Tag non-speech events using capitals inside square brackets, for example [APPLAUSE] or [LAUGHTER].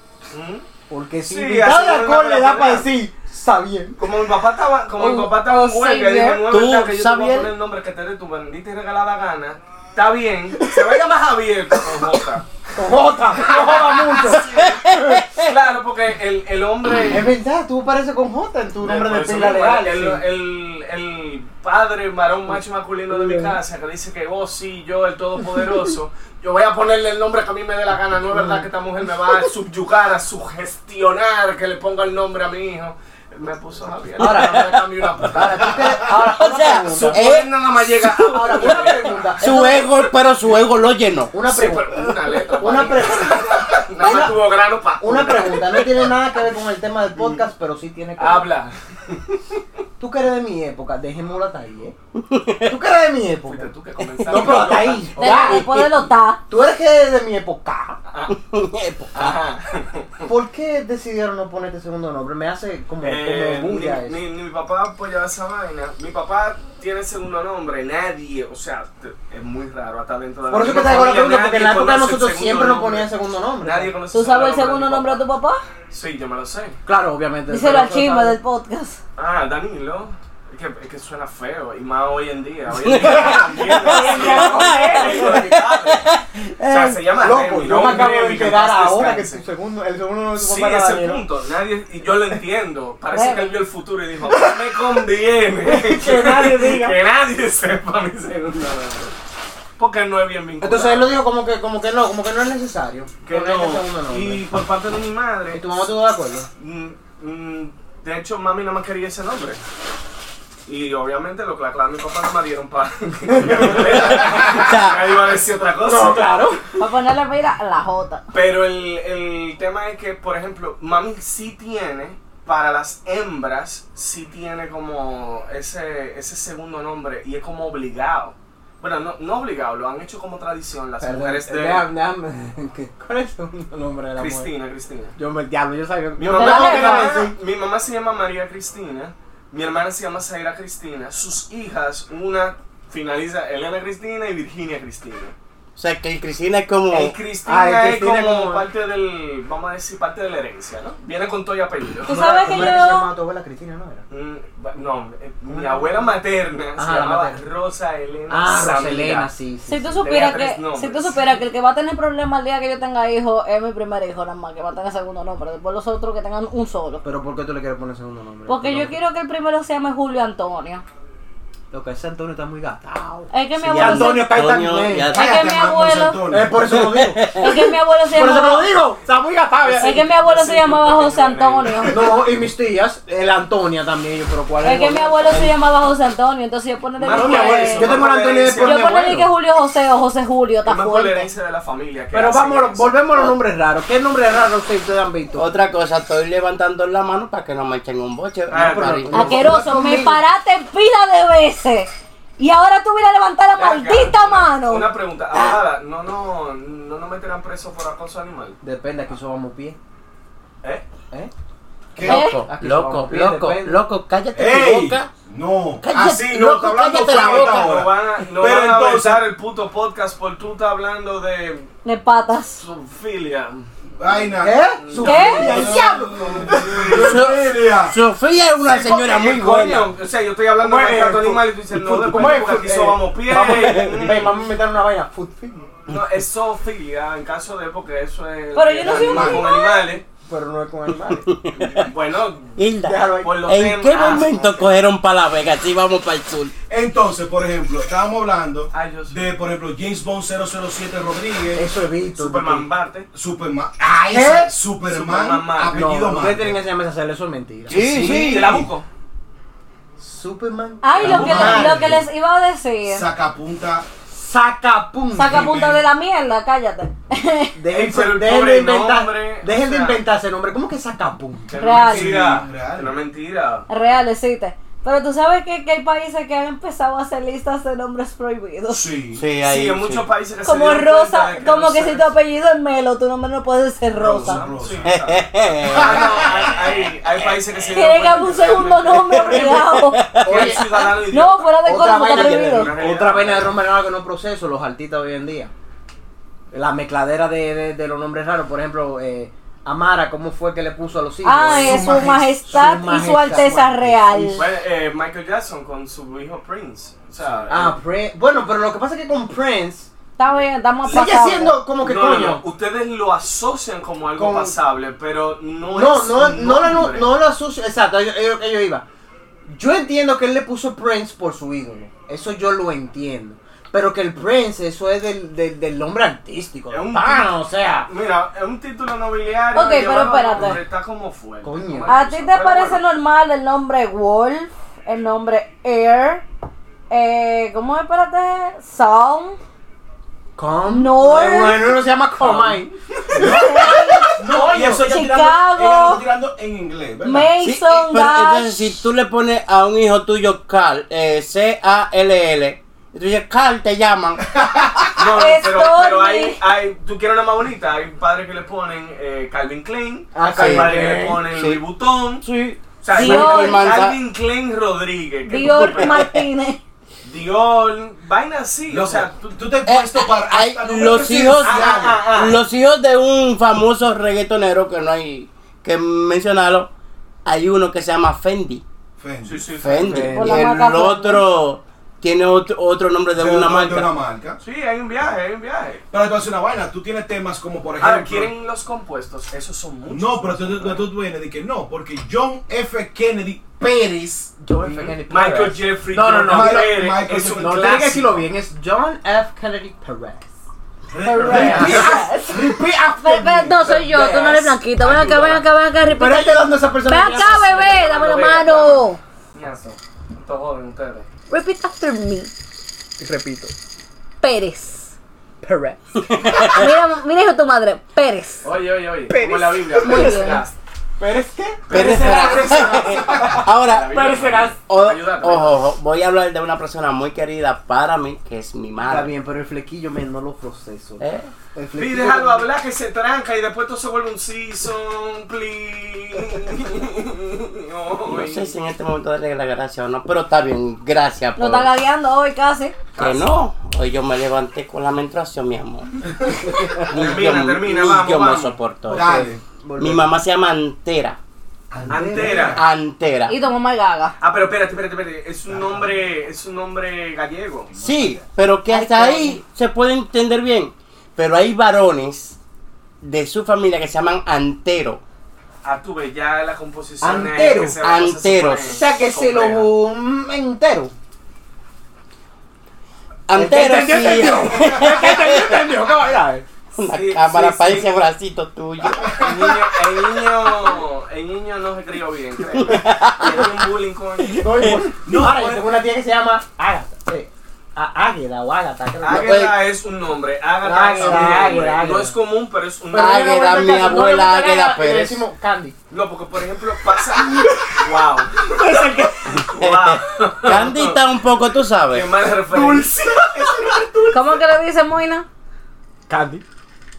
¿Mm? Porque si Sí, mi estado así de no me alcohol la le da pelea. para decir, está bien. [LAUGHS] Como mi papá estaba, como mi Oh, papá estaba en oh, huelga y dijo, Xavier. no es verdad Tú, que yo te voy a Xavier. poner el nombre que te dé tu bendita y regalada gana. Está bien, se va a llamar Javier, pero Jota. Jota, no joda mucho. Claro, porque el, el Es hombre... verdad, tú pareces con Jota en tu nombre de Por eso pila mismo, legal. el, sí. el- el padre varón macho masculino de mi casa que dice que vos sí, yo el todopoderoso, [LAUGHS] yo voy a ponerle el nombre que a mí me dé la gana. No es Mm. verdad que esta mujer me va a subyugar, a sugestionar que le ponga el nombre a mi hijo. Me puso Javier. Ahora- no le cambié una puta. Ahora, ¿tú crees? Ahora, [LAUGHS] O una sea, pregunta. Eh, su, Su poder nada más llega a- Ahora, una pregunta. Ah, su ego, pero su ego lo llenó. Una Sí, pero pregunta. una letra. Una marica. Nada más tuvo grano pa. Una pregunta, no tiene nada que ver con el tema del podcast, pero sí tiene que ver. Habla. Tú que eres de mi época, dejémosla hasta ahí, ¿eh? Tú que eres de mi Fuiste época. tú que comenzaste. No, pero hasta ahí. De- Después de los ta. Tú eres que eres de mi época. E, Ajá. ¿Por qué decidieron no ponerte segundo nombre? Me hace como, Eh, como ni, bulla eso. ni- ni mi papá apoyaba esa vaina. Mi papá tiene segundo nombre, nadie, o sea, te- es muy raro, hasta dentro de la Por eso que misma te hago la familia, pregunta, porque en la nadie época conoce el nosotros segundo siempre nos nombre. ponían segundo nombre. Nadie conoce ¿Tú sabes el de segundo mi nombre de tu papá? Sí, yo me lo sé. Claro, obviamente. Díselo pero al eso chisme sabe. del podcast. Ah, Danilo. Es que, es que suena feo, y más hoy en día. Hoy en día [LAUGHS] también, O sea, se llama Eh, Loco, Remy, yo no me acabo de Remy, que en enterar paz ahora que descanse. tu segundo, el segundo nombre de tu Sí, papá era ese Daniel. punto. Nadie, y yo lo entiendo. Parece Bueno. que él vio el futuro y dijo, "No me conviene [LAUGHS] Que nadie diga. que nadie sepa mi segundo nombre. Porque no es bien vinculado. Entonces él lo dijo como que, como que no, como que no es necesario. que ponerle segundo no. nombre. Y por parte de mi madre, ¿Y tu mamá estuvo de acuerdo? mm, mm, de hecho, mami nada más quería ese nombre. Y obviamente lo que la clara mi papá no me dieron para. [LAUGHS] [LAUGHS] Nadie iba a decir otra cosa. claro. Para ponerle mira a la J. Pero el, el tema es que, por ejemplo, mami sí tiene, para las hembras, sí tiene como ese, ese segundo nombre y es como obligado. Bueno, no, no obligado, lo han hecho como tradición las mujeres de Déjame, déjame. [LAUGHS] ¿qué- ¿Cuál es el nombre de la mujer? Cristina, Cristina. Yo me diablo, yo sabía. Mi yo mamá, pensaba dale, mi que era dale. mamá- así. mi mamá se llama María Cristina, mi hermana se llama Zaira Cristina, sus hijas, una finaliza Elena Cristina y Virginia Cristina. O sea, que el Cristina es como. El Cristina, Ah, el Cristina es como, como- parte del, vamos a decir, parte de la herencia, ¿no? Viene con todo y apellido. Tú sabes que ¿Cómo era se yo- llamaba tu abuela Cristina, no era? Mm, ba- No, eh, mi abuela materna Ajá, se la llamaba materna. Rosa Elena. Ah, Samira. Roselena, sí, sí. Si tú sí. supieras Tenía que, tres nombres. si tú supieras que el que va a tener problemas el día que yo tenga hijo es mi primer hijo nada más, que va a tener segundo nombre, después los otros que tengan un solo. Pero ¿por qué tú le quieres poner segundo nombre? Porque yo Nombre. quiero que el primero se llame Julio Antonio. Lo que ese Antonio está muy gastado. Es que mi Sí, abuelo ya se- Antonio está ahí Antonio, también. ya- Es que mi abuelo, Es por eso lo digo. Por es que mi abuelo se eso lo llamaba, digo. Está muy gastado. es que mi abuelo se Sí, llamaba porque José yo era Antonio. No, y mis tías, el Antonia también, yo, pero ¿cuál Es que mi abuelo se llamaba José Antonio, entonces yo ponerle Más Ah, No, mi por abuelo, eso, yo más tengo por el Antonio de herencia. por Yo mi ponerle abuelo. que Julio José o José Julio, está Es más por la fuerte. herencia de la familia. que Pero hace vamos, eso. volvemos a los nombres raros. ¿Qué nombres raros ustedes ustedes han visto? Otra cosa, estoy levantando la mano para que no me echen un boche. Ah, No, pero- pero- Aqueroso, me paraste pila de veces. Y ahora tú vienes a levantar la Ven acá, maldita una- mano. Una pregunta, abogada, no, no, no nos meterán preso por acoso animal, Depende, aquí sobamos pie. ¿eh? ¿Eh? Loco, Aquí loco, somos, loco, depende. loco, cállate tu ¡Ey! boca. No, Cállate, así no, loco, está hablando cállate la Frank boca. ahora. Nos van a, Pero nos van a entonces- besar el puto podcast por tú estás hablando de De patas. su filia. Vaina. ¿Eh? Su- ¿Qué? Mira, Sofía es una señora Porque, muy coño, buena. O sea, yo estoy hablando de ¿Cómo es? maltrato animal y tú dices, no, Fut- después ¿cómo es? porque aquí Fut- eh, sobamos pie. pues, Vamos, Mm. ven, vamos a inventar una vaina. Food film. No, es Sofía, en caso de, porque eso es. Pero yo no soy un animal con animales. Pero no es con animales. Bueno, Hilda, Déjalo ahí. por ah, los ¿en qué temas- momento cogieron para la Vega? Si vamos para el sur. entonces, por ejemplo, estábamos hablando Ay, yo soy- de, por ejemplo, James Bond 007 Rodríguez, Eso es visto. Superman Barte. Superman, ay, ¿Eh? ¿Qué? sí, Superman, Superman Marte. No, apellido ustedes Marte. tienen que enseñarme a hacerlo, eso es mentira. Sí, sí. Te la busco. Superman. Ay, lo que, Madre. lo que les iba a decir. Sacapunta, Sacapunta. Saca punta de la mierda, cállate. [LAUGHS] Dejen, Pero el dejen pobre de, inventar, nombre, dejen de o sea- inventarse nombre. ¿Cómo que sacapunta? Que Real. mentira. Sí, real. Que no es mentira. Reales, sí. te- Pero tú sabes que, que hay países que han empezado a hacer listas de nombres [LAUGHS] prohibidos. Sí. Sí, ahí. Sí, en sí. muchos países que se Como dieron cuenta Rosa, de como no que se- si tu apellido es Melo, tu nombre no puede ser Rosa. Rosa. Sí, exacto. Ah, no, hay, hay- hay países que se dieron Tiene que cuenta haber un que segundo realmente- nombre obligado. que el ciudadano idiota. No, fuera de Otra código, está vaina, prohibido. tiene- que, otra vaina de Romero Alba que no proceso, los artistas hoy en día. La mezcladera de, de- de los nombres raros, por ejemplo, eh, Amara, ¿cómo fue que le puso a los hijos? Ah, es su Su majestad, majestad, y su su alteza majestad. real. Bueno, eh, Michael Jackson con su hijo Prince. O sea, eh, Ah, Prince. Bueno, pero lo que pasa es que con Prince Está bien, estamos sigue pasados. siendo como que no, no, coño. no, ustedes lo asocian como algo Con- pasable, pero no, No, es. no, un no, la- no, nombre. no lo asocio. Exacto, yo, yo, yo iba. Yo entiendo que él le puso Prince por su ídolo. Eso yo lo entiendo. Pero que el Prince, eso es del, del, del nombre artístico. Es un- pana, o sea. Mira, es un título nobiliario. Ok, pero llevado a espérate. nombre, Está como fue. Coño. ¿A ti te Pero parece bueno, normal el nombre Wolf, el nombre Air, eh, ¿cómo es? Espérate, Sound, Com. No. Bueno, no se llama Comay. No, y eso ya Chicago. tirando, ella lo está tirando en inglés, ¿verdad? Sí, Mason, pero entonces Dash. si tú le pones a un hijo tuyo Carl, eh, C-A-L-L, y tú dices, Carl te llaman, No, no, pero, pero hay, Stormy. hay. Tú quieres una más bonita. Hay padres que le ponen eh, Calvin Klein. Ah, hay sí. padres que le ponen Sí. Louis Vuitton. sí, O sea, Dior. Calvin- Manza- Calvin Klein Rodríguez. que- Dior [LAUGHS] Martínez. [LAUGHS] Dior. Vaina así. Loco, o sea, tú, tú te has Eh, puesto para. hay hasta los hijos, presidenciales. Ah, ah, ah. los hijos de un famoso reggaetonero que no hay que mencionarlo, hay uno que se llama Fendi, Fendi. sí, sí, sí. Fendi, Fendi. Por y la marca el Fendi. otro tiene otro, otro nombre de una De una marca. marca. Sí, hay un viaje, hay un viaje. Pero entonces una vaina, tú tienes temas como por ejemplo. Ahora, ¿quieren los compuestos? Esos son muchos. No, pero tú, tú, tú vienes de que no, porque John F. Kennedy Pérez. Yo Michael Jeffrey No, no, no. Jordan Michael- Pérez Michael- es un No, tiene que clásico. decirlo bien. Es John F. Kennedy Perez. Re- Perez. Repeat after Ve- ve- me. No, soy yo, tú no eres blanquito. Ven acá, ven acá, ven acá, Pero repite. ella dando esa persona. Ven acá, bebé, dame la mano. Ñazo, estos jóvenes, ustedes. Repeat after me. Repito. [LAUGHS] Pérez. [LAUGHS] Perez. Mira, mira hijo de tu madre, Pérez. Oh, Oye, oye, oye. Como la Biblia. Muy Pérez bien. Gast. ¿Pérez qué? [LAUGHS] Ahora, Pero serás- o- Ayúdame. ojo, ojo, voy a hablar de una persona muy querida para mí, que es mi Está madre. bien, pero el flequillo, men, no lo proceso. ¿eh? El flequillo- Y déjalo hablar que se tranca y después todo se vuelve un season, please. No sé si en este momento darle la gracia o no, pero está bien, gracias Nos por... oh. está gagueando hoy casi. Que no, hoy yo me levanté con la menstruación, mi amor. Ni Termina, termina, ni vamos, yo vamos. me soporto. Dale. Mi mamá se llama Antera. Antera. Antera. Y tu mamá es gaga. Ah, pero espérate, espérate, espérate. Es un nombre, es un nombre gallego. Sí, pero que hasta Ay, ahí se puede entender bien. Pero hay varones de su familia que se llaman Antero. Ah, tú ves ya la composición. es Antero, que se va- se antero. supone O sea que se compleja. lo mm, entero. Antero ¿Entendió, sí. entendió? [LAUGHS] ¿Entendió, entendió? ¿Qué vaina es? Una Sí, cámara sí, para sí. ese bracito [LAUGHS] tuyo. El niño, el niño, el niño no se crió bien, [LAUGHS] creo. Tiene un bullying con él. No, Ahora, yo pues- tengo una tía que se llama Ágata. eh, a- Águeda o Ágata. creo que- Ah, Águeda es un nombre. Ágata es un Águeda, nombre. águeda, águeda. No es común, pero es un Pero nombre. Águeda, yo no voy a mi casa, no le abuela, gusta Águeda y le Pérez. decimos Candy. No, porque por ejemplo pasa. ¡Wow! ¡Wow! Candita un poco, tú ¡Qué sabes. mal referencia! ¿Cómo que le dice Moina? Candy.